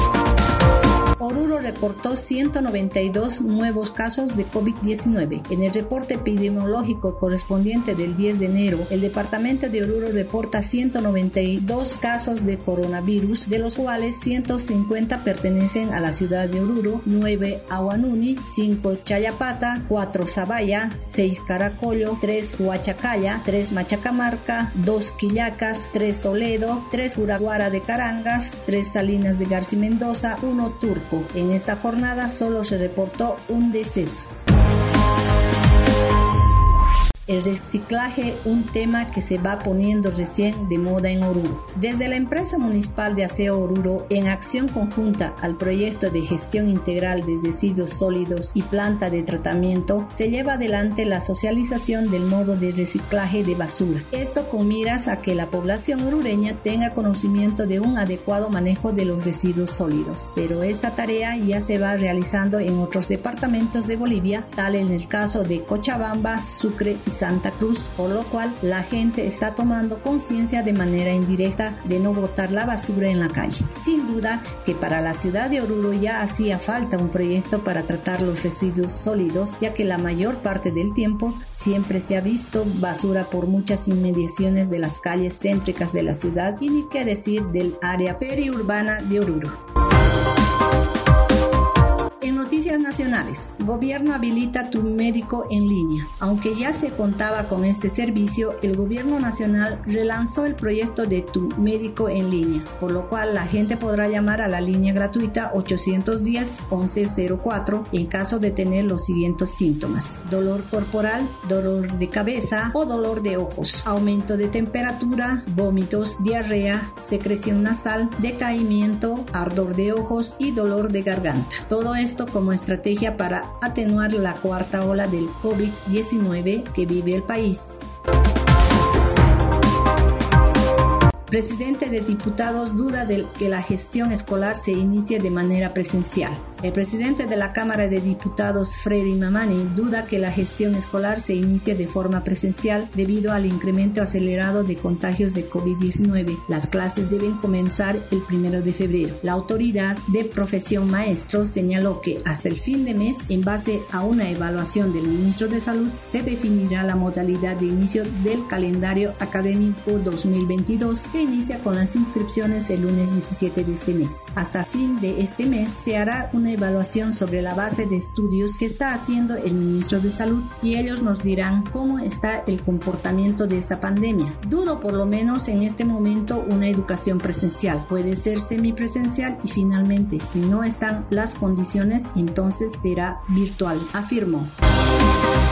Oruro reportó 192 nuevos casos de COVID-19. En el reporte epidemiológico correspondiente del 10 de enero, el departamento de Oruro reporta 192 casos de coronavirus, de los cuales 150 pertenecen a la ciudad de Oruro, 9 a Huanuni, 5 Chayapata, 4 Zabaya, 6 Caracollo, 3 Huachacaya, 3 Machacamarca, 2 Quillacas, 3 Toledo, 3 Uraguara de Carangas, 3 Salinas de García Mendoza, 1 Turco. En esta jornada solo se reportó un deceso. El reciclaje, un tema que se va poniendo recién de moda en Oruro. Desde la empresa municipal de aseo Oruro, en acción conjunta al proyecto de gestión integral de residuos sólidos y planta de tratamiento, se lleva adelante la socialización del modo de reciclaje de basura. Esto con miras a que la población orureña tenga conocimiento de un adecuado manejo de los residuos sólidos. Pero esta tarea ya se va realizando en otros departamentos de Bolivia, tal en el caso de Cochabamba, Sucre y Santa Cruz, por lo cual la gente está tomando conciencia de manera indirecta de no botar la basura en la calle. Sin duda que para la ciudad de Oruro ya hacía falta un proyecto para tratar los residuos sólidos, ya que la mayor parte del tiempo siempre se ha visto basura por muchas inmediaciones de las calles céntricas de la ciudad y ni qué decir del área periurbana de Oruro nacionales. Gobierno habilita tu médico en línea. Aunque ya se contaba con este servicio, el gobierno nacional relanzó el proyecto de tu médico en línea, por lo cual la gente podrá llamar a la línea gratuita 810-1104 en caso de tener los siguientes síntomas. Dolor corporal, dolor de cabeza o dolor de ojos, aumento de temperatura, vómitos, diarrea, secreción nasal, decaimiento, ardor de ojos y dolor de garganta. Todo esto como estrategia para atenuar la cuarta ola del COVID-19 que vive el país. Presidente de Diputados duda de que la gestión escolar se inicie de manera presencial. El presidente de la Cámara de Diputados, Freddy Mamani, duda que la gestión escolar se inicie de forma presencial debido al incremento acelerado de contagios de COVID-19. Las clases deben comenzar el primero de febrero. La autoridad de profesión maestro señaló que hasta el fin de mes, en base a una evaluación del ministro de Salud, se definirá la modalidad de inicio del calendario académico 2022 que inicia con las inscripciones el lunes 17 de este mes. Hasta fin de este mes se hará una evaluación sobre la base de estudios que está haciendo el ministro de Salud y ellos nos dirán cómo está el comportamiento de esta pandemia. Dudo por lo menos en este momento una educación presencial. Puede ser semipresencial y finalmente si no están las condiciones entonces será virtual, afirmó.